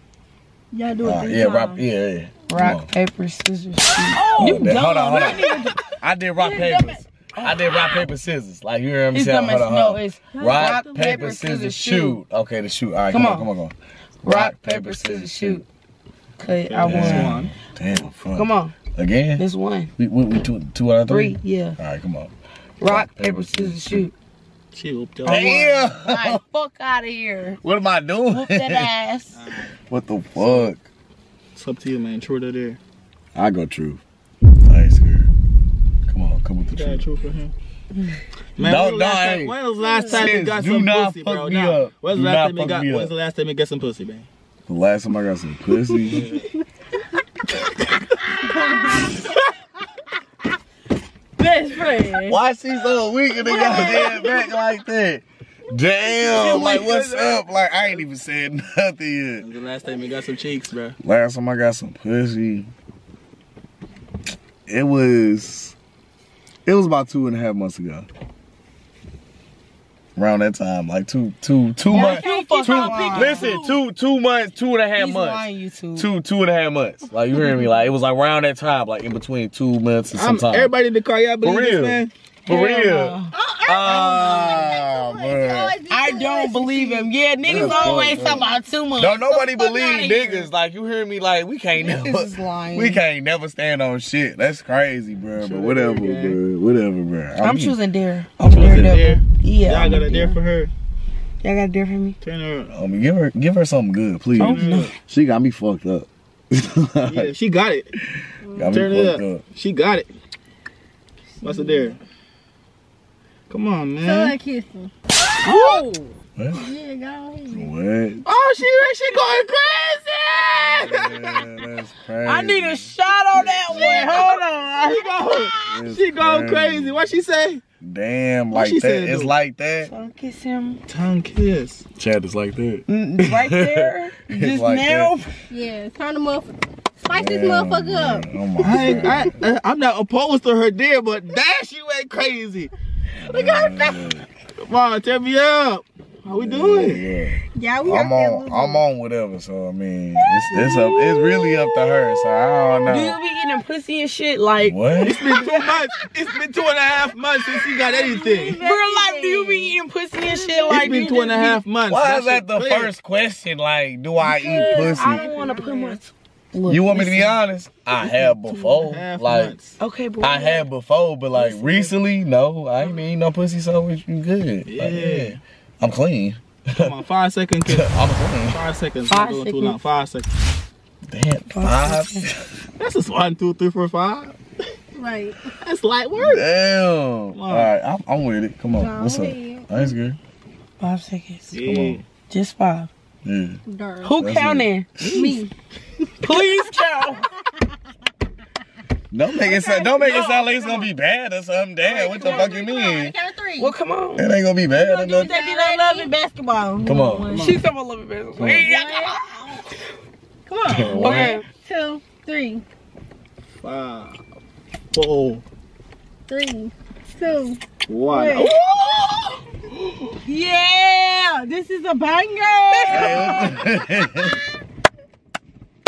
Y'all do it Uh, yeah, rock, yeah, yeah. Rock, paper, scissors, shoot. Oh, that- hold on, hold on. I did rock paper. I did rock paper scissors. Like you hear what I'm saying? Hold on, hold on. it's Rock, paper, scissors, shoot. Okay, the shoot. All right, come, Come on, on. come on, come on. Rock, paper, scissors, shoot. Cut, I That's won. one. Damn, fuck. Come on, Again? this one. We, we, we two, two out of three? Three, yeah. All right, come on. Rock, paper, scissors, shoot. She whooped your Damn. Alright, fuck out of here. What am I doing? Whoop that ass. what the fuck? It's up to you, man. Truth or dare. I go truth. I ain't scared. Come on, come with the You got a truth. truth for him. Man, No, when no, last time- when was the last time you got some pussy, bro? me Nah. up. When's the Do last not time you fuck got? me When's up. the last time you get some pussy, man? The last time I got some pussy. Best. Why she so weak and they got her head back like that? Damn, like what's up? Like I ain't even said nothing yet. The last time you got some cheeks, bro? Last time I got some pussy, it was it was about two and a half months ago. Around that time, like two two two months. Two, listen, two two months, two and a half He's months. lying, you two. Two two and a half months. Like you hear me? Like it was like around that time, like in between two months and some I'm, time. everybody in the car, y'all believe real. this, man? For Hell real. no. Ah, man. I don't believe him. Yeah, niggas That's always fucked talk up. about two months. Don't nobody Fuck believe outta here. niggas. Like you hear me? Like we can't Niggas never. is lying. We can't never stand on shit. That's crazy, bro. But whatever, bro. Whatever, bro. I'm mean, choosing dare. I'm choosing Daredevil. dare. Yeah. Y'all I'm got a a dare for her. Y'all got a dare for me? Turn her. I mean, give her, give her something good, please. Oh. She got me fucked up. Yeah, she got it. got Turn it up. up. She got it. What's the dare? Come on, So man. I kiss him. Oh! What? Yeah, go ahead. What? Oh, she she going crazy. Man, that's crazy. I need a shot on that one. Hold on. She go, That's she going crazy. What she say? Damn, What like that. said, It's though? like that. So kiss him Tongue kiss. Chad is like that. Mm, right there. Just like now. Yeah, turn the motherfucker. Spice this Damn, motherfucker up. Oh my I, ain't, god. I, I, I'm not opposed to her dare, but damn, she went crazy. Look at her. Yeah, Come on, tell me up. How we doing? yeah. Yeah, we I'm on. I'm on whatever. So I mean, it's it's up. It's really up to her. So I don't know. Do you know. be eating pussy and shit like? What? It's been two months. It's been two and a half months since you got anything. Bro, like, do you be eating pussy and shit like? It's do been you two and a just be- half months. Why is that the clear. first question? Like, do I eat pussy? I don't want to put my. Look, You want me to be honest? I have before. Like months. Okay, boy. I have before, but like recently, no, I ain't eating no pussy. So you good? Like, Yeah. I'm clean. Come on, five seconds. I'm clean. Five seconds. Five Not too seconds. long. Five seconds. Damn, five. That's just one, two, three, four, five. Right. That's light work. Damn. on. All right, I'm, I'm with it. Come on, Go what's up? ahead. That's good. Five seconds. Yeah. on. Just five. Yeah. Dirt. Who That's counting? Me. Please count. Don't make it sound. Don't make it sound like it's gonna be bad or something. Damn, what the fuck you mean? Count three. Well, come on. It ain't gonna be bad or Do nothing. that be like love and basketball. Come on. She's talking about love and basketball. Come on. Come on. What? Okay. Two, three, Five, four, three, two. one. Wait. Ooh! Yeah, this is a banger.